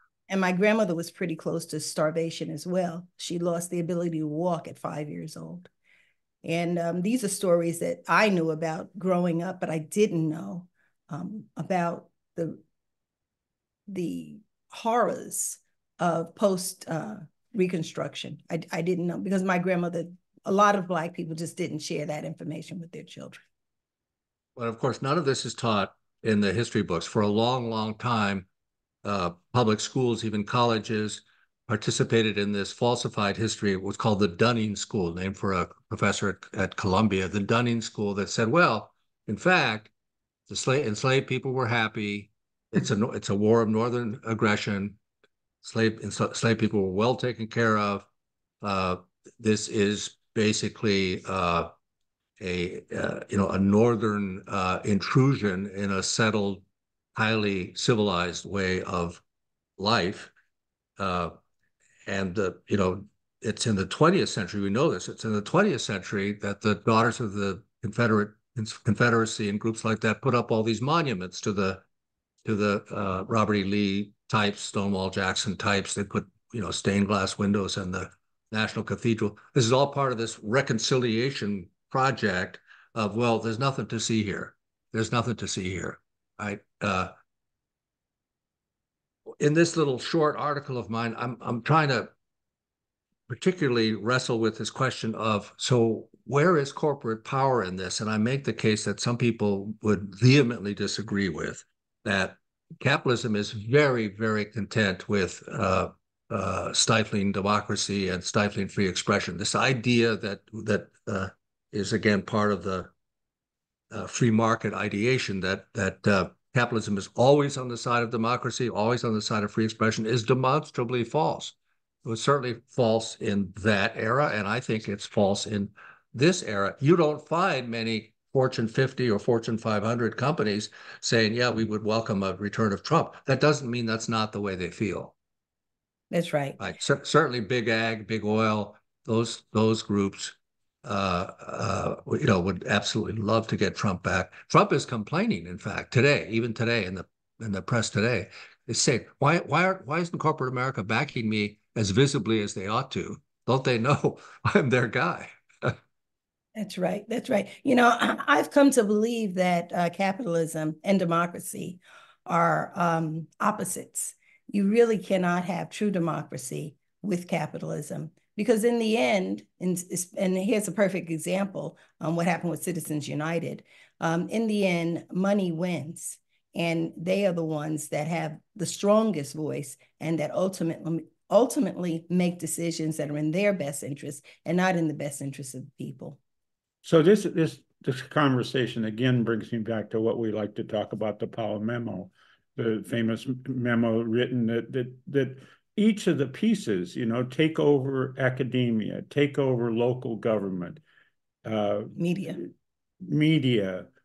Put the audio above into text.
And my grandmother was pretty close to starvation as well. She lost the ability to walk at five years old. And um, these are stories that I knew about growing up, but I didn't know um, about the the horrors of post uh, Reconstruction. I, I didn't know because my grandmother, a lot of Black people just didn't share that information with their children. Well, of course, none of this is taught in the history books. For a long, long time, uh, public schools, even colleges, participated in this falsified history. It was called the Dunning School, named for a professor at, at Columbia, the Dunning School that said, well, in fact, the slave, enslaved people were happy. It's a, it's a war of northern aggression slave enslaved people were well taken care of. Uh, this is basically uh, a uh, you know a northern uh, intrusion in a settled, highly civilized way of life, uh, and you know it's in the 20th century. We know this. It's in the 20th century that the daughters of the Confederate Confederacy and groups like that put up all these monuments to the to the uh, Robert E. Lee types, Stonewall Jackson types. They put, you know, stained glass windows in the National Cathedral. This is all part of this reconciliation project of, well, there's nothing to see here. There's nothing to see here, right? Uh, in this little short article of mine, I'm I'm trying to particularly wrestle with this question of so where is corporate power in this? And I make the case that some people would vehemently disagree with that capitalism is very, very content with uh, uh, stifling democracy and stifling free expression. This idea that that uh, is again part of the uh, free market ideation that that uh, capitalism is always on the side of democracy, always on the side of free expression, is demonstrably false. It was certainly false in that era, and I think it's false in this era. You don't find many Fortune 50 or Fortune 500 companies saying, yeah, we would welcome a return of Trump. That doesn't mean that's not the way they feel. That's right. Like c- certainly big ag, big oil, those those groups, uh, uh, you know, would absolutely love to get Trump back. Trump is complaining, in fact, today, even today in the in the press today, they say, why why aren't, why isn't corporate America backing me as visibly as they ought to? Don't they know I'm their guy? That's right. That's right. You know, I've come to believe that uh, capitalism and democracy are um, opposites. You really cannot have true democracy with capitalism because in the end, and, and here's a perfect example um, what happened with Citizens United. Um, in the end, money wins, and they are the ones that have the strongest voice and that ultimately ultimately make decisions that are in their best interest and not in the best interest of the people. So this this this conversation again brings me back to what we like to talk about the Powell memo, the famous memo written that that that each of the pieces, you know, take over academia, take over local government, uh, media, media,